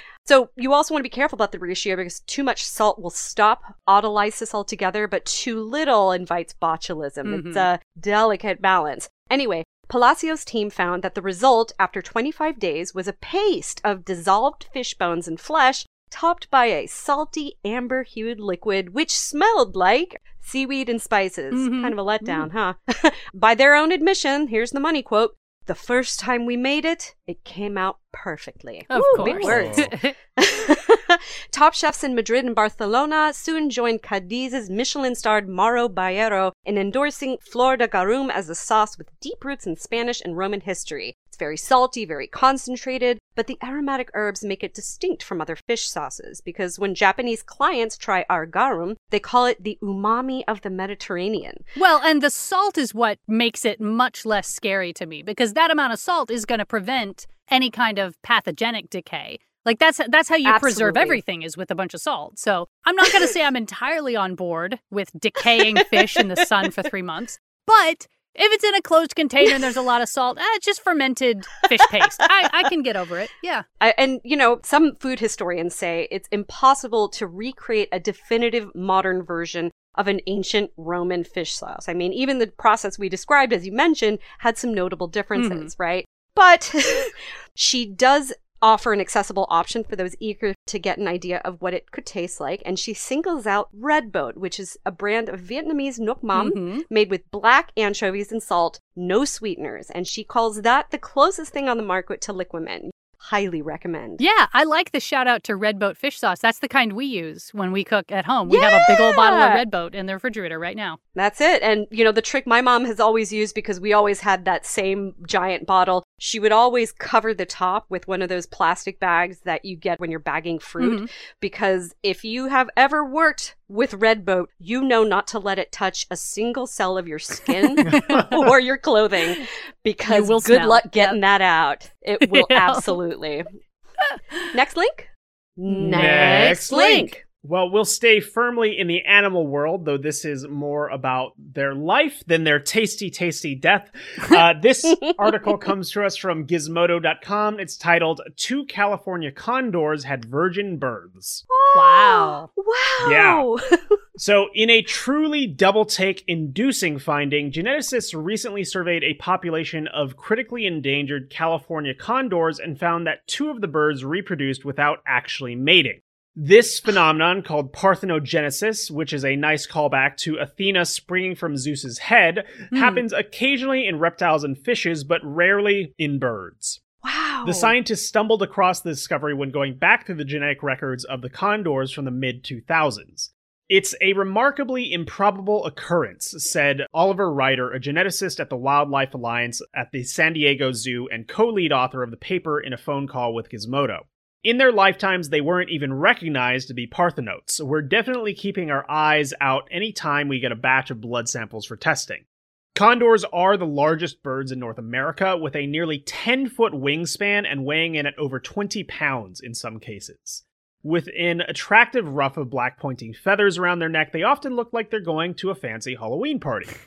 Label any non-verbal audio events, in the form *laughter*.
So you also want to be careful about the ratio because too much salt will stop autolysis altogether, but too little invites botulism. It's a delicate balance. Anyway, Palacios' team found that the result after 25 days was a paste of dissolved fish bones and flesh topped by a salty amber hued liquid which smelled like seaweed and spices. Mhm. Kind of a letdown, huh? *laughs* by their own admission, here's the money quote. The first time we made it, it came out perfectly. Of Ooh, course. Big words. Oh. *laughs* *laughs* Top chefs in Madrid and Barcelona soon joined Cadiz's Michelin starred Mauro Baero in endorsing Flor de Garum as a sauce with deep roots in Spanish and Roman history. It's very salty, very concentrated, but the aromatic herbs make it distinct from other fish sauces because when Japanese clients try our garum, they call it the umami of the Mediterranean. Well, and the salt is what makes it much less scary to me because that amount of salt is going to prevent any kind of pathogenic decay. Like that's that's how you preserve everything is with a bunch of salt. So I'm not going to say I'm *laughs* entirely on board with decaying fish in the sun for three months, but if it's in a closed container and there's a lot of salt, eh, it's just fermented fish paste. I, I can get over it. Yeah. I, and you know, some food historians say it's impossible to recreate a definitive modern version of an ancient Roman fish sauce. I mean, even the process we described, as you mentioned, had some notable differences, right? But *laughs* she does offer an accessible option for those eager to get an idea of what it could taste like. And she singles out Red Boat, which is a brand of Vietnamese nuoc mam Mhm. made with black anchovies and salt, no sweeteners. And she calls that the closest thing on the market to liquamen. Highly recommend. Yeah, I like the shout out to Red Boat fish sauce. That's the kind we use when we cook at home. We have a big old bottle of Red Boat in the refrigerator right now. That's it. And, you know, the trick my mom has always used because we always had that same giant bottle, she would always cover the top with one of those plastic bags that you get when you're bagging fruit. Mm-hmm. Because if you have ever worked with Red Boat, you know not to let it touch a single cell of your skin *laughs* or your clothing because will good smell. luck getting that out. It *laughs* will Yeah. absolutely. Next link? Next Well, we'll stay firmly in the animal world, though this is more about their life than their tasty, tasty death. Uh, *laughs* this article comes to us from gizmodo.com. It's titled Two California Condors Had Virgin Births. Wow. Wow. Yeah. *laughs* So, in a truly double take inducing finding, geneticists recently surveyed a population of critically endangered California condors and found that two of the birds reproduced without actually mating. This phenomenon, called parthenogenesis, which is a nice callback to Athena springing from Zeus's head, Hmm. happens occasionally in reptiles and fishes, but rarely in birds. wow. The scientists stumbled across the discovery when going back through the genetic records of the condors from the mid 2000s. It's a remarkably improbable occurrence, said Oliver Ryder, a geneticist at the Wildlife Alliance at the San Diego Zoo and co lead author of the paper in a phone call with Gizmodo. In their lifetimes, they weren't even recognized to be parthenotes. We're definitely keeping our eyes out anytime we get a batch of blood samples for testing. Condors are the largest birds in North America, with a nearly 10 foot wingspan and weighing in at over 20 pounds in some cases. With an attractive ruff of black pointing feathers around their neck, they often look like they're going to a fancy Halloween party.